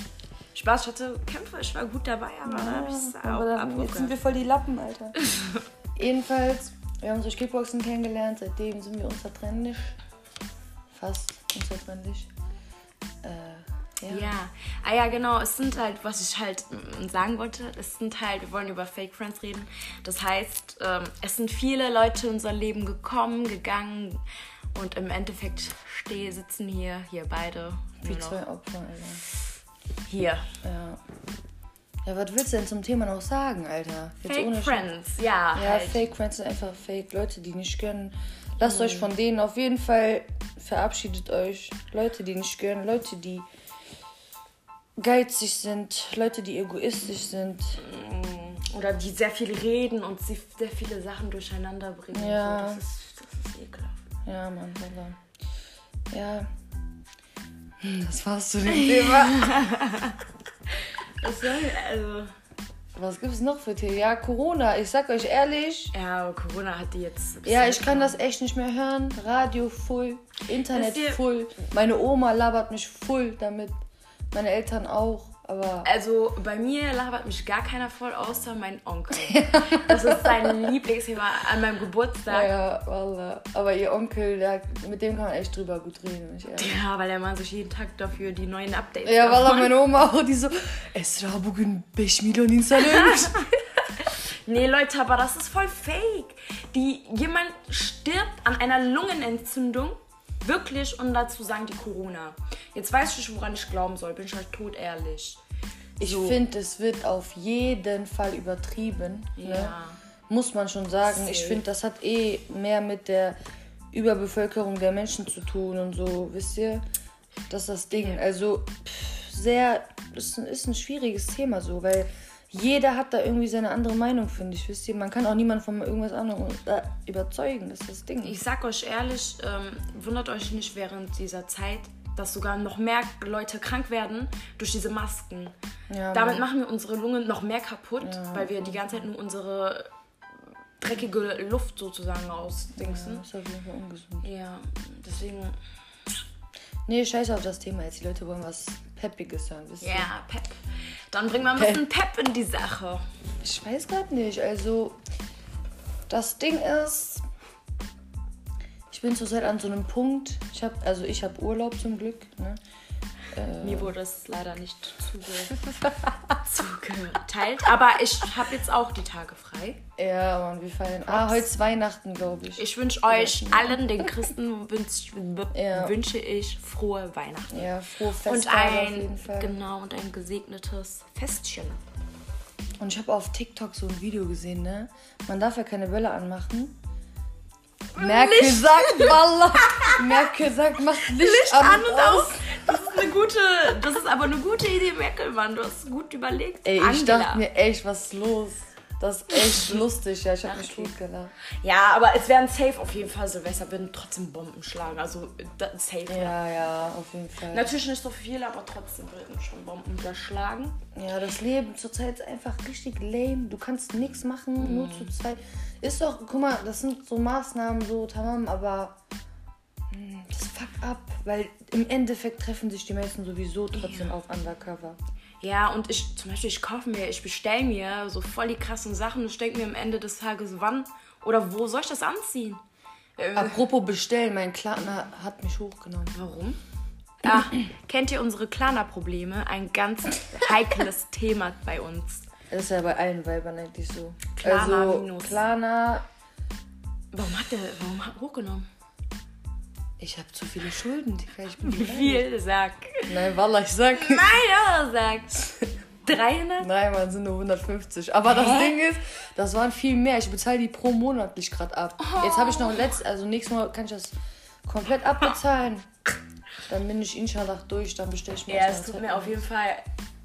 Spaß, ich hatte Kämpfe, ich war gut dabei, aber da hab ich's Ah, aber Ah, auch dann, jetzt sind wir abgehört. voll die Lappen, Alter. Jedenfalls, wir haben uns durch Kickboxen kennengelernt, seitdem sind wir unzertrennlich. Fast unzertrennlich. Äh, ja. Ja, ah ja, genau. Es sind halt, was ich halt mm, sagen wollte, es sind halt, wir wollen über Fake Friends reden. Das heißt, ähm, es sind viele Leute in unser Leben gekommen, gegangen und im Endeffekt steh, sitzen hier, hier beide. Wie nur noch zwei Opfer, Alter. Hier. Ja. Ja, was willst du denn zum Thema noch sagen, Alter? Jetzt Fake ohne Scheiß. Friends, ja. Ja, halt. Fake Friends sind einfach Fake Leute, die nicht gönnen. Lasst euch von denen auf jeden Fall verabschiedet euch. Leute, die nicht gönnen, Leute, die geizig sind, Leute, die egoistisch sind. Oder die sehr viel reden und sie sehr viele Sachen durcheinander bringen. Ja. So, das, ist, das ist ekelhaft. Ja, Mann, Alter. Ja. Hm, Das war's zu dem Thema. Das soll, also. Was gibt's noch für Themen? Ja, Corona, ich sag euch ehrlich. Ja, aber Corona hat die jetzt. Ja, ich kann das echt nicht mehr hören. Radio voll, Internet Wisst ihr- voll. Meine Oma labert mich voll damit. Meine Eltern auch. Aber Also bei mir labert mich gar keiner voll, außer mein Onkel. Das ist sein Lieblingsthema an meinem Geburtstag. Ja, Ja, Wallah. Aber ihr Onkel, der, mit dem kann man echt drüber gut reden, wenn ich ehrlich. weil der Mann sich jeden Tag dafür die neuen Updates Ja, macht. Wallah, meine Oma auch, die so, es war bugün Bechmil und Installiert. Nee, Leute, aber das ist voll fake. Die, jemand stirbt an einer Lungenentzündung. Wirklich, und dazu sagen die Corona. Jetzt weiß ich, woran ich glauben soll. Bin ich halt tot ehrlich. Ich So. finde, es wird auf jeden Fall übertrieben. Ne? Ja. Muss man schon sagen. Ich Safe. finde, das hat eh mehr mit der Überbevölkerung der Menschen zu tun und so, wisst ihr? Das ist das Ding. Also, pff, sehr, das ist ein, ist ein schwieriges Thema so, weil jeder hat da irgendwie seine andere Meinung, finde ich, wisst ihr? Man kann auch niemanden von irgendwas anderem äh, überzeugen, das ist das Ding. Ich sag euch ehrlich, ähm, wundert euch nicht während dieser Zeit, dass sogar noch mehr Leute krank werden durch diese Masken. Ja, Damit Mann. machen wir unsere Lungen noch mehr kaputt, weil wir die ganze Zeit nur unsere dreckige Luft sozusagen ausdingsen. Das ist auf jeden Fall ungesund. Ja, deswegen. Nee, scheiß auf das Thema jetzt. Die Leute wollen was Peppiges hören, wisst Ja, ihr? Pep. Dann bringen wir ein bisschen Pep in die Sache. Ich weiß gerade nicht. Also, das Ding ist, ich bin zurzeit an so einem Punkt. Ich habe also ich habe Urlaub zum Glück. Ne? Mir wurde es leider nicht zuge zugeteilt, aber ich habe jetzt auch die Tage frei. Ja, Mann, wir feiern. Ah, heute ist Weihnachten, glaube ich. Ich wünsche euch allen, den Christen, wünsch, w- genau. Ja. wünsche ich frohe Weihnachten. Ja, frohe Festtage Und auf jeden ein, Fall. genau, und ein gesegnetes Festchen. Und ich habe auf TikTok so ein Video gesehen, ne? Man darf ja keine Böller anmachen. Merkel sagt, Wallah. Merkel sagt, macht Licht, Licht an und aus. Das ist eine gute, das ist aber eine gute Idee, Merkel, Mann. Du hast gut überlegt. Ey, ich Angela. dachte mir echt, was ist los? Das ist echt lustig, ja. Ich habe mich Nachricht. totgelacht. Ja, aber es werden safe auf jeden Fall Silvester werden trotzdem Bomben schlagen. Also da- safe. Ja, ja, auf jeden Fall. Natürlich nicht so viel, aber trotzdem werden schon Bomben da schlagen. Ja, das Leben zurzeit ist einfach richtig lame. Du kannst nichts machen, Mhm. nur zur Zeit. Ist doch, guck mal, das sind so Maßnahmen, so tamam, aber hm, das fuck ab. Weil im Endeffekt treffen sich die Menschen sowieso trotzdem auf Undercover. Ja, und ich zum Beispiel, ich kaufe mir, ich bestelle mir so voll die krassen Sachen und denke mir am Ende des Tages, wann oder wo soll ich das anziehen? Äh. Apropos bestellen, mein Klarner hat mich hochgenommen. Warum? Ah, kennt ihr unsere Klana-Probleme? Ein ganz heikles Thema bei uns. Das ist ja bei allen Weibern eigentlich so. Klarna also, minus. Klarna, Warum hat der, warum hat hochgenommen? ich habe zu viele Schulden, Digga. Ich bin Wie viel? Sag. Nein, Wallah, ich sag. Nein, aber sag. 300? Nein, man sind nur 150. Aber das Ding ist, das waren viel mehr. Ich bezahle die pro monatlich gerade ab. Jetzt habe ich noch letzt, also nächstes Mal kann ich das komplett abbezahlen. Dann bin ich inshallah durch, dann bestelle ich mir Ja, erst mal es ein tut Zettel. mir auf jeden Fall